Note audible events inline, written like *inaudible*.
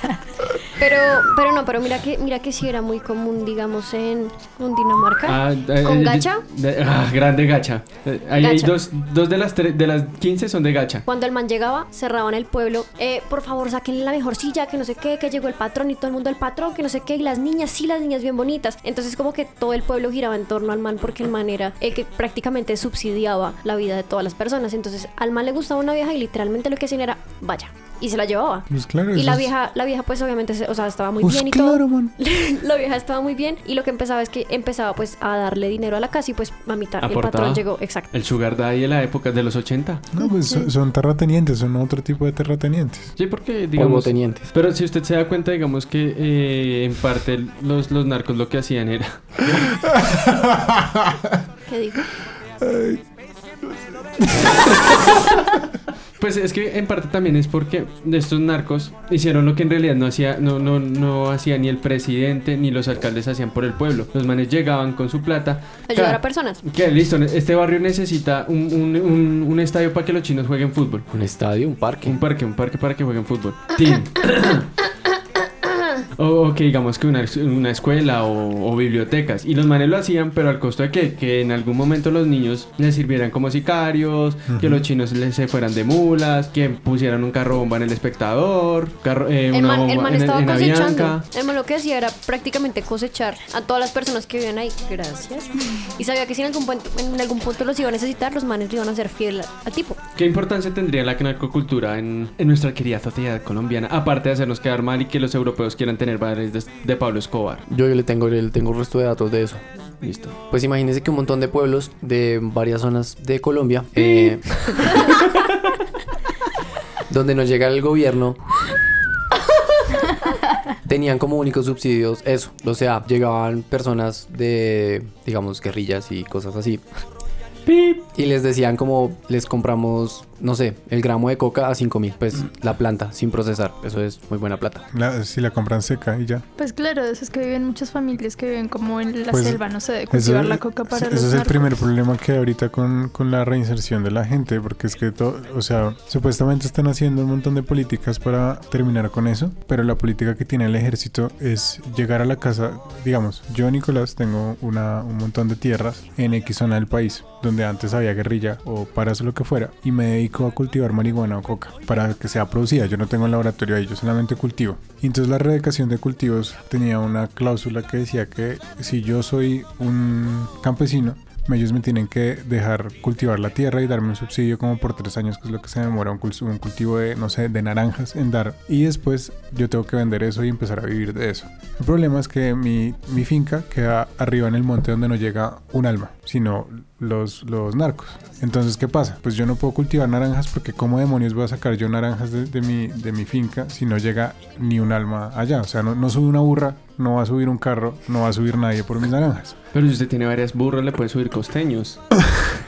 Pero, pero no, pero mira que, mira que sí era muy común, digamos, en Cundinamarca. Ah, eh, ¿Con eh, gacha? de- ah, grande gacha. Eh, ahí hay Gacha. dos, dos de las tres, de las 15 son de gacha. Cuando el man llegaba, cerraban el pueblo. eh, por favor, saquen la mejor silla, que no sé qué, que llegó el patrón y todo el mundo el patrón, que no sé qué, y las niñas, sí, las niñas bien bonitas. Entonces, como que todo el pueblo giraba en torno al man, porque el man era el que prácticamente subsidiaba la vida de todas las personas. Entonces, al man le gustaba una vieja y literalmente lo que hacían era, vaya, y se la llevaba. Pues claro, Y eso la es- vieja, la vieja pues obviamente, se- o sea, estaba muy Pues bien y claro, todo. man. *laughs* la vieja estaba muy bien y lo que empezaba es que empezaba pues a darle dinero a la casa y pues mamita, el Aportaba. patrón llegó, exacto. El Sugar Daddy de la época de los 80. No, pues son, son terratenientes, son otro tipo de terratenientes. Sí, porque digamos. tenientes. Pero si usted se da cuenta, digamos que eh, en parte los, los narcos lo que hacían era *laughs* ¿Qué digo? Pues es que en parte también es porque estos narcos hicieron lo que en realidad no hacía, no, no, no hacía ni el presidente ni los alcaldes hacían por el pueblo. Los manes llegaban con su plata. Ayudar Ca- a personas. Que listo, este barrio necesita un, un- un- un estadio para que los chinos jueguen fútbol. Un estadio, un parque. Un parque, un parque para que jueguen *coughs* fútbol. Team. *coughs* O, o que digamos que una, una escuela o, o bibliotecas. Y los manes lo hacían, pero al costo de que, que en algún momento los niños les sirvieran como sicarios, que los chinos les se fueran de mulas, que pusieran un carro bomba en el espectador, carro- eh, El una man, bomba el man en, el- estaba en cosechando. Avianca. El man lo que hacía era prácticamente cosechar a todas las personas que vivían ahí. Gracias. Y sabía que si en algún, punto, en algún punto los iba a necesitar, los manes le iban a ser fiel a- al tipo. ¿Qué importancia tendría la narcocultura en, en nuestra querida sociedad colombiana? Aparte de hacernos quedar mal y que los europeos quieran tener bares de, de Pablo Escobar. Yo le tengo, le tengo el resto de datos de eso. Listo. Pues imagínense que un montón de pueblos de varias zonas de Colombia, eh, *laughs* donde nos llega el gobierno, tenían como únicos subsidios eso. O sea, llegaban personas de, digamos, guerrillas y cosas así. Y les decían como, les compramos, no sé, el gramo de coca a 5 mil, pues la planta, sin procesar. Eso es muy buena plata. La- si la compran seca y ya. Pues claro, eso es que viven muchas familias que viven como en la Pues, selva, no sé, de Eso- cultivar la coca para ese los es el narcos. primer problema que hay ahorita con, con la reinserción de la gente, porque es que todo, o sea, supuestamente están haciendo un montón de políticas para terminar con eso, pero la política que tiene el ejército es llegar a la casa, digamos, yo Nicolás tengo una, un montón de tierras en X zona del país, donde antes había guerrilla o paras o lo que fuera, y me dedico a cultivar marihuana o coca para que sea producida. Yo no tengo el laboratorio ahí, yo solamente cultivo. Y entonces la erradicación de cultivos tenía una cláusula que decía que si yo soy un campesino, ellos me tienen que dejar cultivar la tierra y darme un subsidio como por tres años, que es lo que se demora un, cul- un cultivo de, no sé, de naranjas en dar. Y después yo tengo que vender eso y empezar a vivir de eso. El problema es que mi, mi finca queda arriba en el monte donde no llega un alma, sino los, los narcos. Entonces, ¿qué pasa? Pues yo no puedo cultivar naranjas porque ¿cómo demonios voy a sacar yo naranjas de, de mi, de mi finca si no llega ni un alma allá? O sea, no, no sube una burra, no va a subir un carro, no va a subir nadie por mis naranjas. Pero si usted tiene varias burras, le puede subir costeños.